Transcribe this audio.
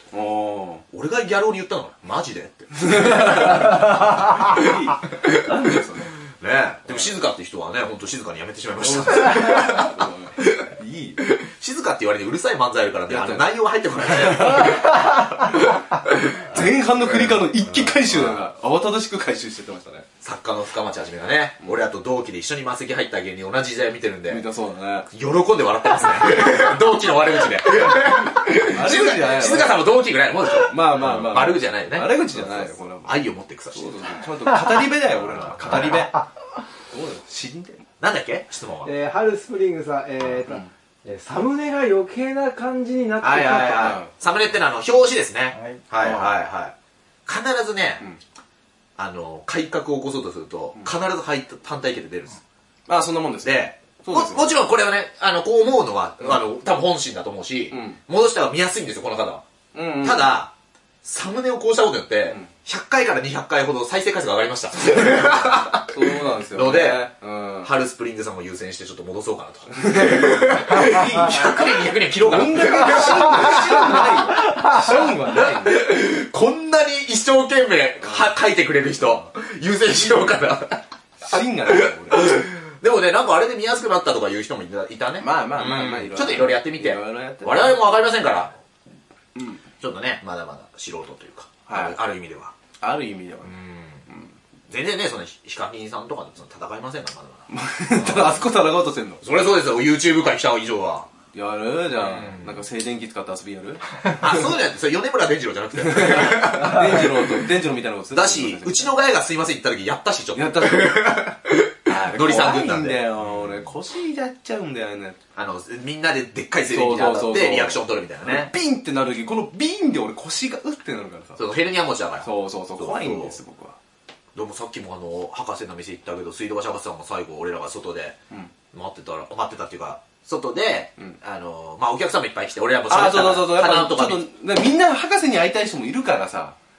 お俺がギャル男に言ったのかなマジでって。ー。なんだよそれね え。でも静かって人はね、ほんと静かにやめてしまいました。いい。静かって言われてうるさい漫才あるからね、やっあたのよ内容が入ってこないね。 前半のクリカの一気回収だな慌ただしく回収してってましたね作家の深町はじめがね、俺らと同期で一緒に魔石入った芸人同じ時代を見てるんで見、たそうだね喜んで笑って ますね。同期の悪口で。静悪口じゃないかよ静かさんも同期ぐらいのもんでしょ。まあまあまあ悪口じゃないよね。悪口じゃないよこれはもう愛を持って草しそてうる。そうそうちゃんと語り部だよ俺らは語り部どうだよ死んでなんだっけ質問は。えー、ハルスプリングさん、えーと、えーサムネが余計な感じになってはいはいたはい。サムネってのはあの、表紙ですね。ははいいはいはい。必ずねん、あの、改革を起こそうとすると、必ず反反対意見で出るんです。まあそんなもんですねで、そうもですよもちろんこれはね、あの、こう思うのは、あの、多分本心だと思うしうん、戻した方が見やすいんですよ、この方は。うんうんただ、サムネをこうしたことによって、100回から200回ほど再生回数が上がりま した。そうなんですよねのでうんハルスプリングさんも優先してちょっと戻そうかなと。100年200年切ろうかどんな。だけ芯は芯はないよ芯はないよこんなに一生懸命は書いてくれる人、優先しようかな。芯がないよでもね、なんかあれで見やすくなったとかいう人もいたいたね。俺まあまあまあまあうんろろちょっといろいろやってみて。いろいろやって我々もわかりませんから。うんちょっとね、まだまだ素人というか、はいあるある意味では。ある意味ではね全然ね、そのヒヒカキンさんとかとその戦いませんから、まだまだ。ただあそこ戦おうとしてんのそれそうですよ、YouTube 界来た以上は。やるじゃんなんか静電気使って遊びやる あ、そうじゃなくて、それ米村伝次郎じゃなく て。電磁炉と電磁炉みたいなことするだし、うちのガヤがすいません言った時やったし、ちょっとや。ったっノリさん軍団んでだよ俺腰やっちゃうんだよねあの、みんなででっかいセレビに当そうそたっうそうそてうリアクション取るみたいなね。ビンってなる時このビンで俺腰がうってなるからさそう、ヘルニア持ちだから。そうそうそう怖いんです僕はでもさっきもあの、博士の店行ったけど、水道橋博士さんも最後、俺らが外で、待ってたら、待ってたっていうか、外で、あの、まあ、お客さんもいっぱい来て、俺らもあ喋あったそうらそうそうそうやっ花ぱとちょかっに。とみんな博士に会いたい人もいるからさ